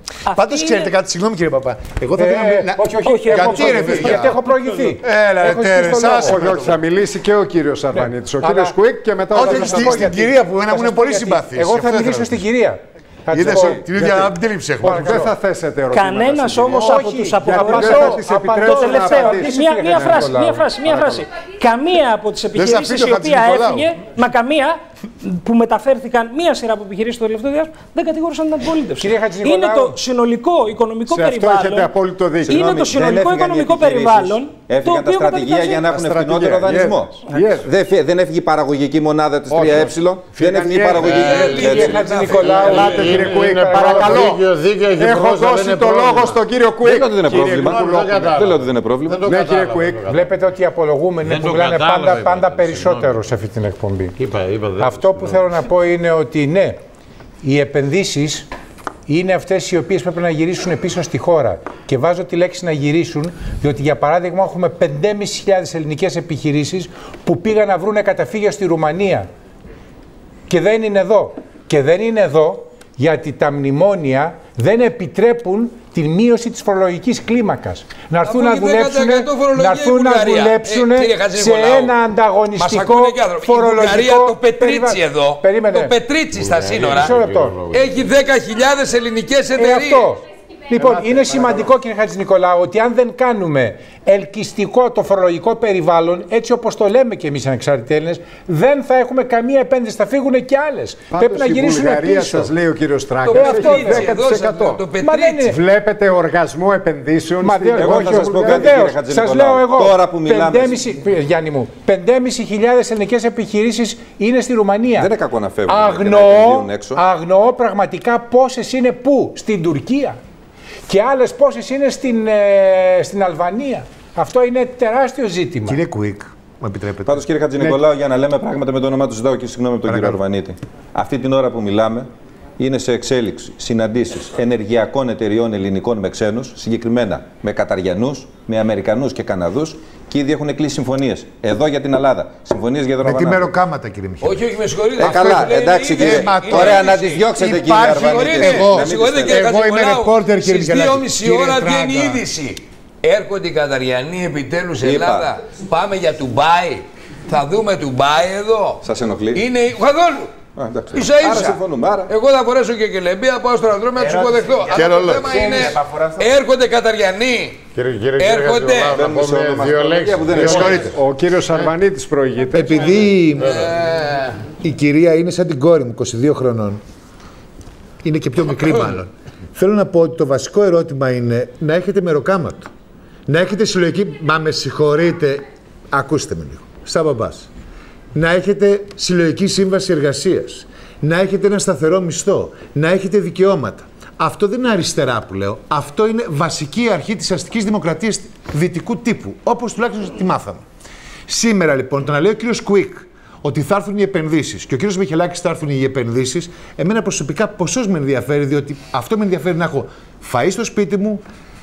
Πάντως Αυτή ξέρετε είναι- κάτι, συγγνώμη κύριε Παπά. Εγώ θα Ε, ήθελα να- να. όχι, όχι, Όχι, έχω γιατί ρε προηγηθεί, παιδιά. Γιατί έχω προηγηθεί. Έλα, ρε Έχω τέρε, στήσει το σας λόγο. Όχι, όχι, θα μιλήσει και ο κύριος Σαρβανίτης. Ο Αλλά- κύριος Κουίκ και μετά ο Όχι, Βασίλης. στη- πω στην γιατί. κυρία που ένα Θα μου είναι σας πω πολύ γιατί. συμπαθής. Εγώ Αυτό θα ήθελα μιλήσω να στην πω. κυρία. Είδες Χατζηδό. την ίδια αντίληψη έχουμε. Όχι, δεν θα θέσετε ερωτήματα. Κανένα στην όμως κυρία. από Όχι, τους γιατί δεν αποκαλούμενου. θα της επιτρέψω Το να τελευταίο, απαντήσει. μία, μία κύριε φράση, Νικολάου. μία φράση, μία φράση. Καμία από τις επιχειρήσεις αφήσει ο η οποία Χατζηνικολάου. έφυγε, μα καμία που μεταφέρθηκαν μία σειρά από επιχειρήσει το τελευταίο διάστημα, δεν κατηγόρησαν την αντιπολίτευση. Κύριε Χατζηνικολάου. Είναι το συνολικό οικονομικό Σε αυτό περιβάλλον. έχετε απόλυτο δίκιο. Είναι το Συγγνώμη, συνολικό δεν έφυγαν οι οικονομικό επιχειρήσεις. περιβάλλον. το Έφυγαν τα οποίο στρατηγία για να έχουν στρατηγία. φθηνότερο δανεισμό. Yes. Yes. Δεν, φύ- δεν έφυγε η παραγωγική μονάδα τη 3Ε. Δεν έφυγε η παραγωγική. Ε, Έτσι. Κύριε Χατζηνικολάου. Ελάτε κύριε Είναι- Κουίκ, είναι παρακαλώ. δίκαιο, δίκαιο, έχει Έχω πρόβλημα, δώσει δεν είναι το πρόβλημα. λόγο στον κύριο Δεν Κουίκ. λέω ότι δεν είναι Κύριε πρόβλημα. Κουκουλόπουλε. δεν κατάλαβα. Δεν λέω ότι δεν είναι πρόβλημα. Δεν το Ναι, κύριε κατάλαβα, Κουίκ. δεν το κατάλαβα. Βλέπετε ότι οι απολογούμενοι Δεν που το μιλάνε κατάλαβα, πάντα, είπατε, πάντα συγγνώμη. περισσότερο σε αυτή την εκπομπή. Είπα, είπα, δεν- Αυτό που θέλω να πω είναι ότι ναι, οι επενδύσεις είναι αυτές οι οποίες πρέπει να γυρίσουν πίσω στη χώρα. Και βάζω τη λέξη να γυρίσουν, διότι για παράδειγμα έχουμε 5.500 ελληνικές επιχειρήσεις που πήγαν να βρουν καταφύγια στη Ρουμανία και δεν είναι εδώ. και δεν είναι εδώ γιατί τα μνημόνια δεν επιτρέπουν τη μείωση της φορολογικής κλίμακας. Να έρθουν Αφού να έχει 10% δουλέψουν, φορολογία να η έρθουν να Βουλγαρία. δουλέψουν Ε, κύριε σε Χατζηνικολάου, ένα Μας ανταγωνιστικό ακούνε και άνθρωποι. Η Βουλγαρία φορολογικό το Πετρίτσι περιβάλλον. εδώ, Περίμενε. το Πετρίτσι στα σύνορα, Μισό λεπτό. έχει 10.000 ελληνικές Ε, εταιρείες. αυτό. Λοιπόν, είναι σημαντικό κύριε Χατζη Νικολάου ότι αν δεν κάνουμε ελκυστικό το φορολογικό περιβάλλον, έτσι όπως το λέμε και εμείς ανεξάρτητοι Έλληνες, δεν θα έχουμε καμία επένδυση. Θα φύγουν και άλλες. Πρέπει να η γυρίσουν Βουλγαρία, πίσω. σας λέει ο κύριος Το Τράκας, αυτό έχει είναι. 10%. το Μα δεν είναι. Βλέπετε οργασμό επενδύσεων Μα στην δεν, Εγώ όχι, θα σας πω κάτι, βεβαίως. κύριε Χατζηνικολάου. Σας λέω εγώ. Τώρα που μιλάμε- 5,5 Γιάννη μου, 5.500 ελληνικές επιχειρήσεις είναι στη Ρουμανία. Δεν είναι κακό να φεύγουν και να Αγνοώ, επενδύουν έξω. αγνοώ πραγματικά πόσες είναι πού, στην Τουρκία. Και άλλες πόσες είναι στην, ε, στην Αλβανία. Αυτό είναι τεράστιο ζήτημα. Κύριε Κουίκ, μου επιτρέπετε. Πάντως, κύριε Χατζη Νικολάου, για να λέμε πράγματα με το όνομά τους, ζητάω και συγγνώμη από τον κύριο Αρβανίτη. Αυτή την ώρα που μιλάμε, είναι σε εξέλιξη συναντήσεις ενεργειακών εταιριών ελληνικών με ξένους, συγκεκριμένα με Καταριανούς, με Αμερικανούς και Καναδούς, και ήδη έχουν κλείσει συμφωνίες. Εδώ για την Ελλάδα. Συμφωνίες για τον Με τι Αβανάτη. μεροκάματα, κύριε Μιχαήλ; Όχι, όχι, με συγχωρείτε. Ε, Αυτό καλά, που λέει εντάξει, είναι- κύριε. είναι- Ε, ωραία, να τις διώξετε, κύριε Υπάρχει- Αρβανίτης. Εγώ- Να μην Συγχωρείτε τις κύριε Εγώ είμαι Χατζηνικολάου, ρεπόρτερ, κύριε Στις Μιχαλάκη. 2,5 Κύριε ώρα βγαίνει Τράγκα. είδηση. Έρχονται οι Καταριανοί επιτέλους Είπα. Ελλάδα. Πάμε για Τουμπάι. Θα δούμε Τουμπάι εδώ. Σας ενοχλεί. Είναι καθόλου. Α, εντάξει. Ίσα Άρα ίσα. συμφωνούμε. Άρα. Εγώ θα φορέσω και κελεμπία, πάω στο αεροδρόμιο να του υποδεχτώ. Και Αλλά το ρολόι. θέμα είναι. Έρχονται Καταριανοί. Κύριε, κύριε, κύριε Έρχονται. Χατζηνικολάου, να Μπαίνουμε σε πούμε δύο ονομαστολογία λέξεις. που δεν Δύο είναι. λέξεις. Ο κύριος Αρβανίτης προηγείται. Επειδή Ε, η κυρία είναι σαν την κόρη μου, 22 χρονών. Είναι και πιο μικρή μάλλον. Θέλω να πω ότι το βασικό ερώτημα είναι να έχετε μεροκάματο. Να έχετε συλλογική. Μα με συγχωρείτε, ακούστε με λίγο. Σαν μπαμπάς. Να έχετε συλλογική σύμβαση εργασίας. Να έχετε ένα σταθερό μισθό. Να έχετε δικαιώματα. Αυτό δεν είναι αριστερά που λέω. Αυτό είναι βασική αρχή της αστικής δημοκρατίας δυτικού τύπου. Όπως τουλάχιστον τη μάθαμε. Σήμερα λοιπόν, το να λέει ο κύριος Κουίκ ότι θα έρθουν οι επενδύσεις και ο κύριος Μιχελάκης θα έρθουν οι επενδύσεις, εμένα προσωπικά ποσός με ενδιαφέρει, διότι αυτό με ενδιαφέρει να έχω φαΐ στο σπίτι μου,